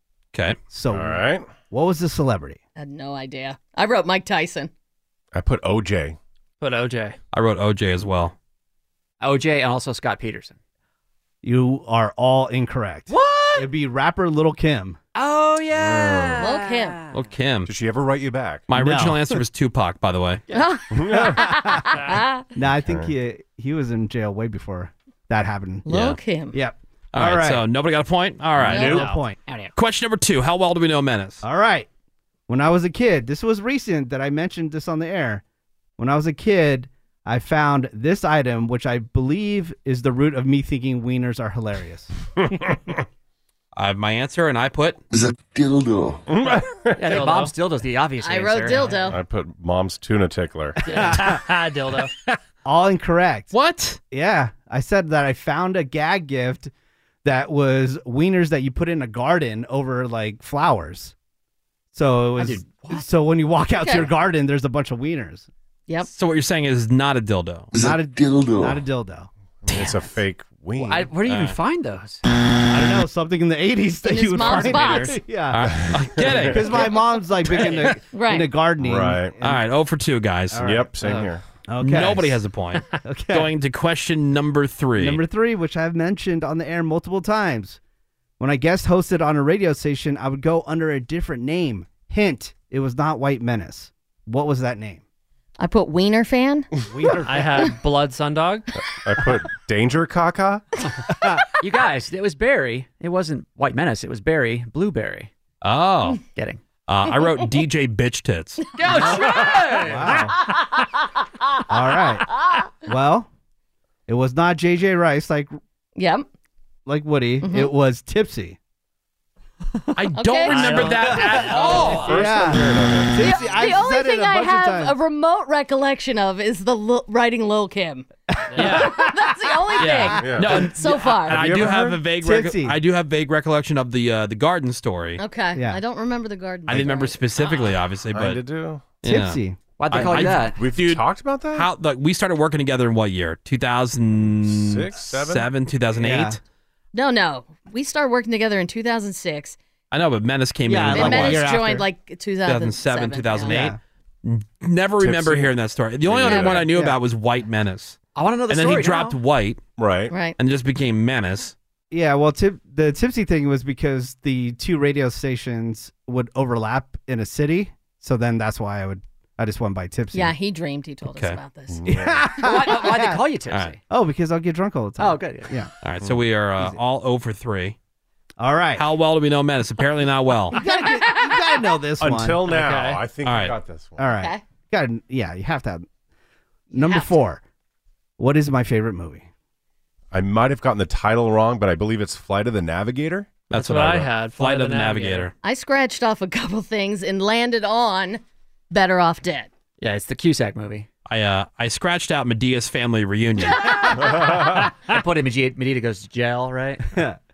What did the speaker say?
Okay. So All right. what was the celebrity? I had no idea. I wrote Mike Tyson. I put OJ. Put OJ. I wrote OJ as well. OJ and also Scott Peterson. You are all incorrect. What? It'd be rapper Little Kim. Oh yeah. Well, Kim. Well, Kim. Did she ever write you back? My No. original answer was Tupac, by the way. No, I think he he was in jail way before that happened. Little Yeah. Kim. Yep. All right, So nobody got a point? All right. No point. Question number two How well do we know Menace? All right. When I was a kid, this was recent that I mentioned this on the air. When I was a kid, I found this item, which I believe is the root of me thinking wieners are hilarious. I have my answer, and I put. Is a dildo. Hmm? yeah, I think Bob's Dildo's the obvious I answer. wrote dildo. I put mom's tuna tickler. dildo. All incorrect. What? Yeah. I said that I found a gag gift that was wieners that you put in a garden over like flowers. Ah, So it was. did so when you walk out Okay. to your garden, there's a bunch of wieners. Yep. So what you're saying is not a dildo. Not a dildo. Not a dildo. It's a fake wing. I, where do you even Uh. find those? I don't know something in the '80s that In you his would mom's find. box. yeah, I get it. Because my mom's like big into Right. into gardening. Right. All right. Oh for 2, guys. All right. Yep, same Uh, here. okay. Nobody has a point. Okay. Going to question number three. Number three, which I've mentioned on the air multiple times, when I guest hosted on a radio station, I would go under a different name. Hint: It was not White Menace. What was that name? I put wiener fan. I had Blood Sundog. I put Danger Caca. you guys, it was Barry. It wasn't White Menace. It was Barry Blueberry. Oh. Getting. Uh, I wrote DJ Bitch Tits. All right. Well, it was not J.J. Rice like Yep. like Woody. Mhm. It was Tipsy. I Okay. don't remember that at all. yeah. The, Tipsy. the I only said it thing a I bunch of have times. a remote recollection of is the l- writing Lil Kim. That's the only Yeah. thing. Yeah. No, and- so far. And I do have a vague rec- Tipsy. I do have vague recollection of the uh, the garden story. Okay. Yeah. I don't remember the garden. I didn't remember specifically, obviously, but Kinda Ah, do. Yeah. Tipsy. Why'd they call you that? We've talked about that. How like we started working together in what year? 2006, seven? 2008. Yeah. No, no. We started working together in 2006. I know, but Menace came Yeah, in and like what? Menace joined like 2007, 2007, 2008. yeah. Never remember Tipsy. hearing that story. The only Yeah. other one I knew Yeah. about was White Menace. I want to know and then he dropped White, right? Right. And just became Menace. Yeah, well, tip, the tipsy thing was because the two radio stations would overlap in a city, so then that's why I would I just went by tipsy. Yeah, he dreamed he told us Okay. about this. why, why they call you All Tipsy? right. Oh, because I'll get drunk all the time. Oh, good. Yeah. All right. So we are uh, all 0 for 3. Hmm. All right. How well do we know Menace? Apparently not well. You gotta, get, you gotta know this one. Until now, I think All I right. got this one. All right. Okay. Gotta, yeah, you have to. Have, number four. What is my favorite movie? I might have gotten the title wrong, but I believe it's Flight of the Navigator. That's what what I I wrote. had, Flight Flight of of the the Navigator. Navigator. I scratched off a couple things and landed on Better Off Dead. Yeah, it's the Cusack movie. I uh, I scratched out Medea's family reunion. I put him in G- Medita goes to jail, right? all